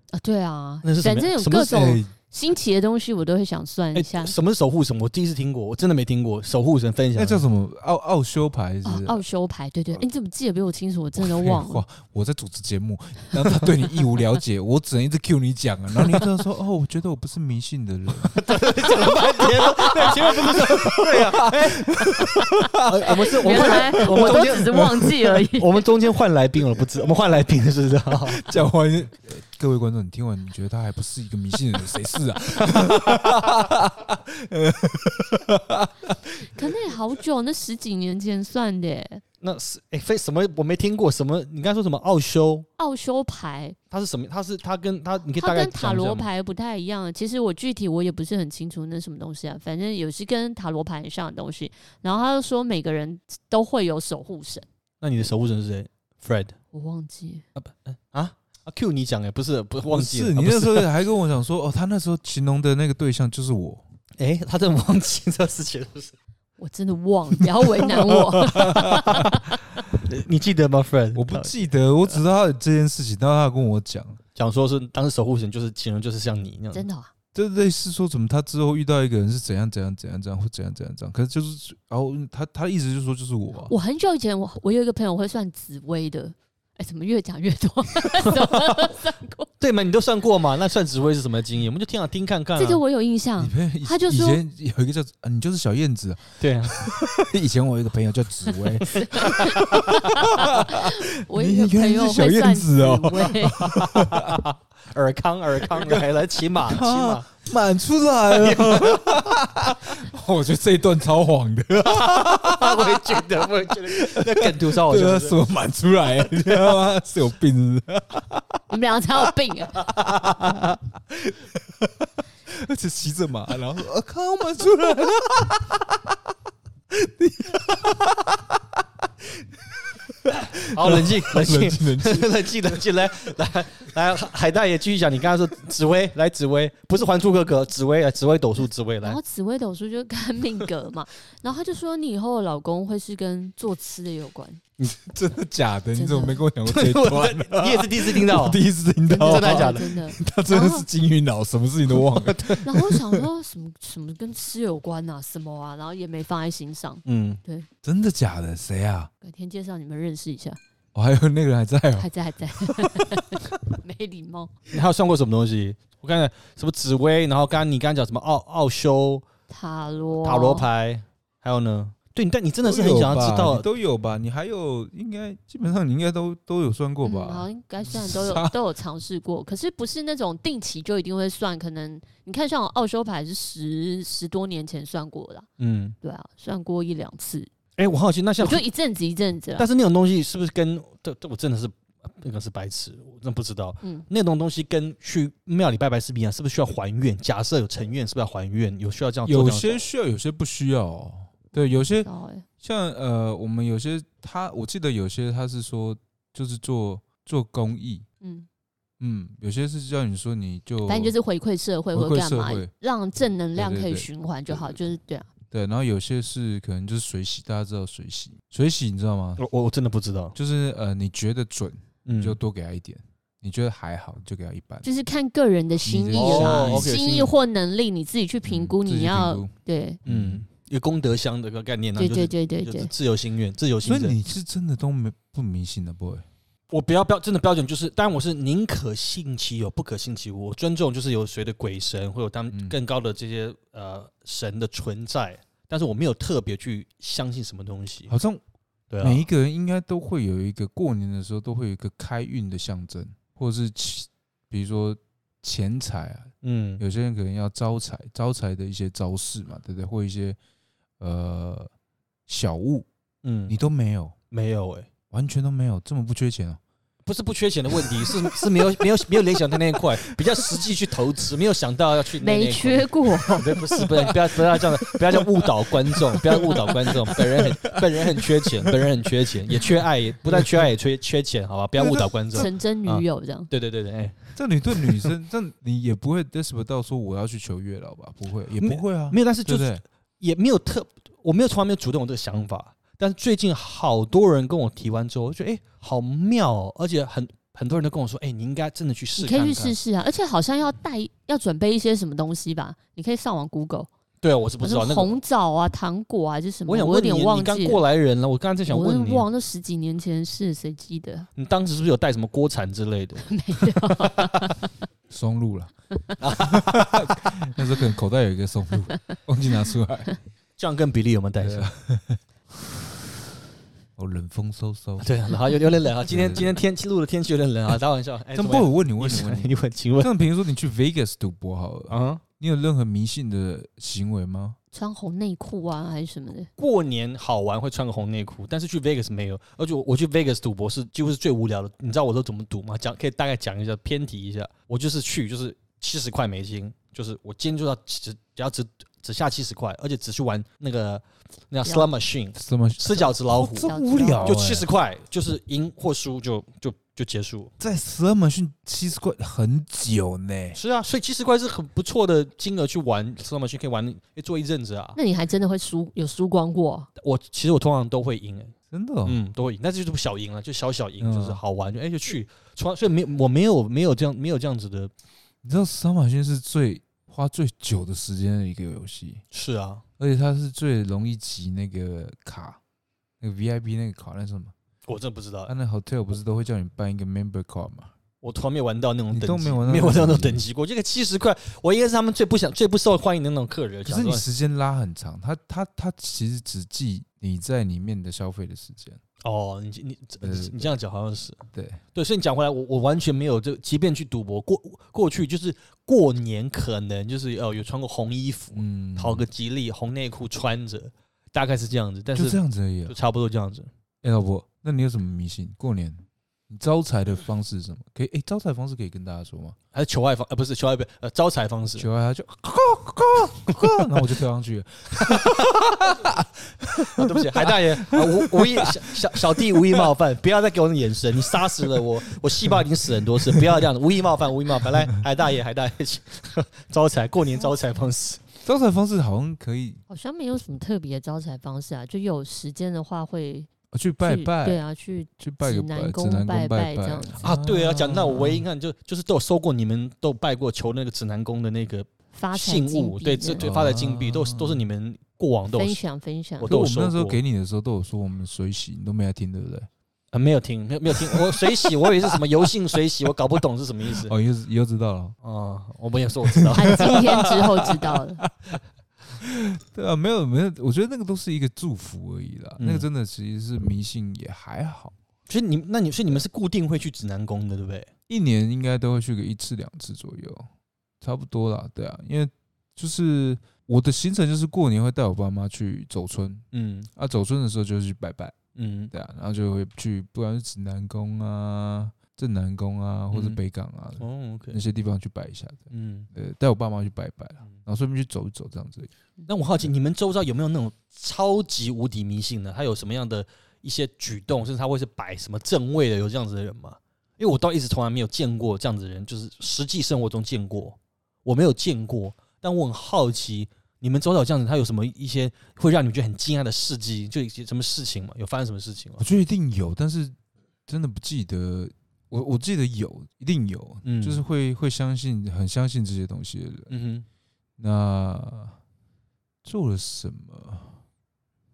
啊，对啊 那是，什么反正有什么各是种哎新奇的东西，我都会想算一下哎，。什么是守护神？我第一次听过，我真的没听过守护神分享。那叫什么奥奥修牌是不啊哦是？，奥修牌，对对，哎你怎么记得比我清楚？我真的忘废了话。，我在主持节目，然后他对你一无了解，我只能一直 Q 你讲啊，然后你就说哦，我觉得我不是迷信的人，讲了半 天了，对，前面不是说对呀、啊？哎、我哎啊 们是，我原来们我我们都中只间是忘记 而已。我们中间换来宾了，不知我们换来宾是不是？ 讲完，呃各位观众，你听完，你觉得他还不是一个迷信的人，谁是 啊？可那也好久，那十几年前算的耶那是哎，非、什么我没听过什么？你刚才说什么奥修？奥修牌，它是什么？它是它跟它，你可以它大概跟塔讲一下罗吗。牌不太一样。啊其实我具体我也不是很清楚那什么东西啊，反正有是跟塔罗牌很像的东西。然后他就说每个人都会有守护神，那你的守护神是谁？Fred 我忘记了。啊，Q 你讲哎、不是不是忘记了，是你啊不那是时候还跟我讲说，哦，他那时候形容的那个对象就是我，哎、他真的忘记这事情了，是不是？我真的忘了，不要为 难我。你记得吗，Fred？我不记得，我只知道他有这件事情，但他跟我讲，讲说是当时守护神就是形容就是像你那样，真的、啊，就类似说怎么他之后遇到一个人是怎样怎样怎样怎样或怎样怎样怎样，可是就是，然后他他一直就说就是我啊、我很久以前我我有一个朋友会算紫薇的。哎，怎么越讲越 多？对嘛？你都算过嘛？那算紫薇是什么经验？我们就听啊听看看、啊。这个我有印象嗯你，朋友以他就以说前有一个叫啊，你就是小燕 子啊。对啊，以前我有一个朋友叫紫薇， 我有一个朋友你原来是会小燕算子紫哦 薇，尔康，尔康，来来骑 马，骑马。满出来了。 我觉得这一段超黄的，我也觉得，我也觉得那梗图超好笑对啊，哦是不什是。么满出来？ 你知道吗？是有病是不是你们两个才有病啊！而且骑着马，然 后说：“啊呃靠，满出 来了。好，冷静，冷静 冷，静冷静冷静，冷静。来，来，来，海大爷继续讲。你刚才说紫薇，来紫薇，不是《还珠格格》，紫薇，来哎紫薇斗数，紫薇然来 后。紫薇斗数就看命格嘛，然后他就说你以后的老公会是跟做吃的有关，”真的假的？真的你怎么没跟我讲过这一段？ 你也是第一次听到 我啊，第一次听到真，的啊假的真的。他真的是金鱼脑，什么事情都忘了。然后我想说 什么什么跟吃有关啊，什么啊，然后也没放在心上。嗯，真的假的？谁啊？改天介绍你们认识一下，我还有那个人还在哦还。在还在， 没礼貌。你还有算过什么东西？我刚才什么紫薇，然后刚刚你刚才讲什么奥奥修塔罗塔罗，牌，还有呢？对，但你真的是很想要知都有吧道你，都有吧？你还有应该基本上你应该都都有算过嗯，好吧像？应该 算都啥有都有尝试过，可是不是那种定期就一定会算。可能你看，像我奥修牌是十十多年前算过的啊，嗯，对啊，算过一两次，哎、我好奇，那像我就一阵子一阵子啊但。是那种东西是不是跟这这我真的是那个是白痴，我真的不知道嗯，那种东西跟去庙里拜拜是不一样，是不是需要还愿？假设有成愿，是不是要还愿？有需要这样做有这样些需要，有些不需要哦。对，有些哦欸像呃，我们有些他，我记得有些他是说就是做做公益，嗯，嗯，有些是叫你说你就反正就是回馈社会哦回或馈干嘛社会，让正能量对对可以对循环就好，对对就是对啊。对，然后有些是可能就是水洗，大家知道水洗，水洗你知道吗？我我我真的不知道。就是呃，你觉得准，哦嗯你就多给他一点。你觉得还好，你就给他一半。就是看个人的心意啦，哦，OK，心心意意或能力，你自己去评估，嗯自己你去要评估对嗯，一个功德箱的一个概念呢，啊对对就是对对就是对，自由心愿、自由心所以证。你是真的都没不迷信的 boy。我比较标真的标准就是，当然我是宁可信其有，不可信其无。我尊重就是有谁的鬼神，会有他们嗯更高的这些呃神的存在，但是我没有特别去相信什么东西。好像对啊，每一个人应该都会有一个过年的时候都会有一个开运的象征，或者是其比如说钱财啊，嗯有些人可能要招财，招财的一些招式嘛，对不对？或一些呃小物，嗯，你都没有，没有哎、完全都没有，这么不缺钱哦、不是不缺钱的问题，是 是没有没有没有联想到那一块，比较实际去投资，没有想到要去那没缺。过，那一块不是不是，不要不要这样，不要这样误导观众，不要误导观众。本人很本人很缺钱，本人很缺钱，也缺爱，也不但缺爱也缺缺钱，好吧，不要误导观众。成真女友这样。对对对对，哎，这你对女生，这你也不会 desperate 到说我要去求月老吧？不会，也不会啊，没有，但是对就不是对？也没有特，我没有从来没有主动有这个想法。但是最近好多人跟我提完之后，我觉得哎，好妙哦，而且很很多人都跟我说，哎，你应该真的去试你可看看。以去试试啊，而且好像要带要准备一些什么东西吧？你可以上网 Google，对啊，我是不知道什那么个红枣啊、糖果啊，还是什么？我我想有问你，点忘你刚记过了，来人了，我刚刚正想我问有你点，忘了十几年前是谁记得？你当时是不是有带什么锅铲之类的？没有，松露 了，那时候可能口袋有一个松露，忘记拿出来，这样跟比利有没有带上？哦，冷风嗖嗖。对啊，然后有有点冷啊，今天对对对今天天气录的天气有点冷啊，打玩笑。哎，但怎不么过样我问你，问你，你问问 你，你问，请问像比如说你去 Vegas 赌博好了，啊，你有任何迷信的行为吗？穿红内裤啊，还是什么的？过年好玩会穿个红内裤，但是去 Vegas 没有，而且我我去 Vegas 赌博是几乎是最无聊的。你知道我都怎么赌吗？讲可以大概讲一下，偏题一下。我就是去就是七十块美金，就是我今天就要只只要只只下七十块，而且只去玩那个那叫 Slot Machine 什么？吃饺子老虎哦。这无聊欸，就七十块，就是赢或输就就就结束。在十二门训七十块很久呢。是啊，所以七十块是很不错的金额去玩，知道吗？去可以玩诶做一阵子啊。那你还真的会输，有输光过？我其实我通常都会赢、诶真的哦、嗯，都会赢，但是就是小赢了，就小小赢，嗯就是好玩，就哎、就去。从来所以没有我没有没有这样没有这样子的，你知道十二马训是最花最久的时间的一个游戏，是啊，而且 它是最容易集那个卡，那个 VIP 那个卡，那是什么？我真的不知道它、，那 hotel 不是都会叫你办一个 member card 吗？我从来没有玩到那种你等级，都没有玩到没有那玩到那种种等级过。这个七十块，我应该是他们最不想最不受欢迎的那种客人。可是你想说时间拉很长，它它它其实只记你在里面的消费的时间。哦，你你对对你对你这样讲好像是。对，对，所以你讲回来，我我完全没有这，即便去赌博过过去，就是过年可能就是哦、有穿过红衣服，嗯，讨个吉利，红内裤穿着，大概是这样子，但就是这样子而已、啊就。差不多这样子。哎、老婆，那你有什么迷信？过年你招财的方式是什么？可以？哎、招财方式可以跟大家说吗？还是求爱方呃不是求爱不呃招财方式，求爱他就然后我就跳上 去了。啊、对 不起，海大爷，啊、无无意小小小弟无意冒犯，不要再给我那眼神，你杀死了我， 我细胞已经死很多次，不要这样子，无意冒犯，无意冒犯，来，海大爷，海大爷， 招财，过年招财方式，招财方式好像可以、好像没有什么特别的招财方式啊，就有时间的话会啊去拜去拜，对啊，去去拜个指南拜宫指南拜宫拜这拜样子啊，对啊，讲到我哦唯一看就就是都有收过，你们都拜过求那个指南宫的那个发财信金物，币对，这这样对发财金币都是都是你们过往都有分享分享我。可都有我们收那时候过给你的时候都有说我们水洗，你都没来听，对不对？啊没有听没有没有听，我水洗，我以为是什么油性水洗，我搞不懂是什么意思。哦，又是又知道了。 哦，我没有说我知 道，他啊今天之后知道了，对啊，没有没有，我觉得那个都是一个祝福而已啦。嗯那个真的其实是迷信也还好，所以你那你所以你们是固定会去指南宫的，对不对？一年应该都会去个一次两次左右，差不多啦。对啊，因为就是我的行程就是过年会带我爸妈去走村嗯啊，走村的时候就去拜拜。嗯对啊，然后就会去，不管是指南宫啊、正南宫啊，或者嗯北港啊、哦，OK，那些地方去拜一下的。嗯。呃，带我爸妈去拜一拜啦，然后顺便去走一走这样子而已。那我好奇，你们周遭有没有那种超级无敌迷信的？他有什么样的一些举动，甚至他会是摆什么正位的？有这样子的人吗？因为我倒一直从来没有见过这样子的人，就是实际生活中见过，我没有见过。但我很好奇，你们周遭有这样子，他有什么一些会让你们觉得很惊讶的事迹？就有些什么事情吗？有发生什么事情吗我？觉得一定有，但是真的不记得我我记得有，一定有，嗯就是会会相信，很相信这些东西的人。嗯那做了什么？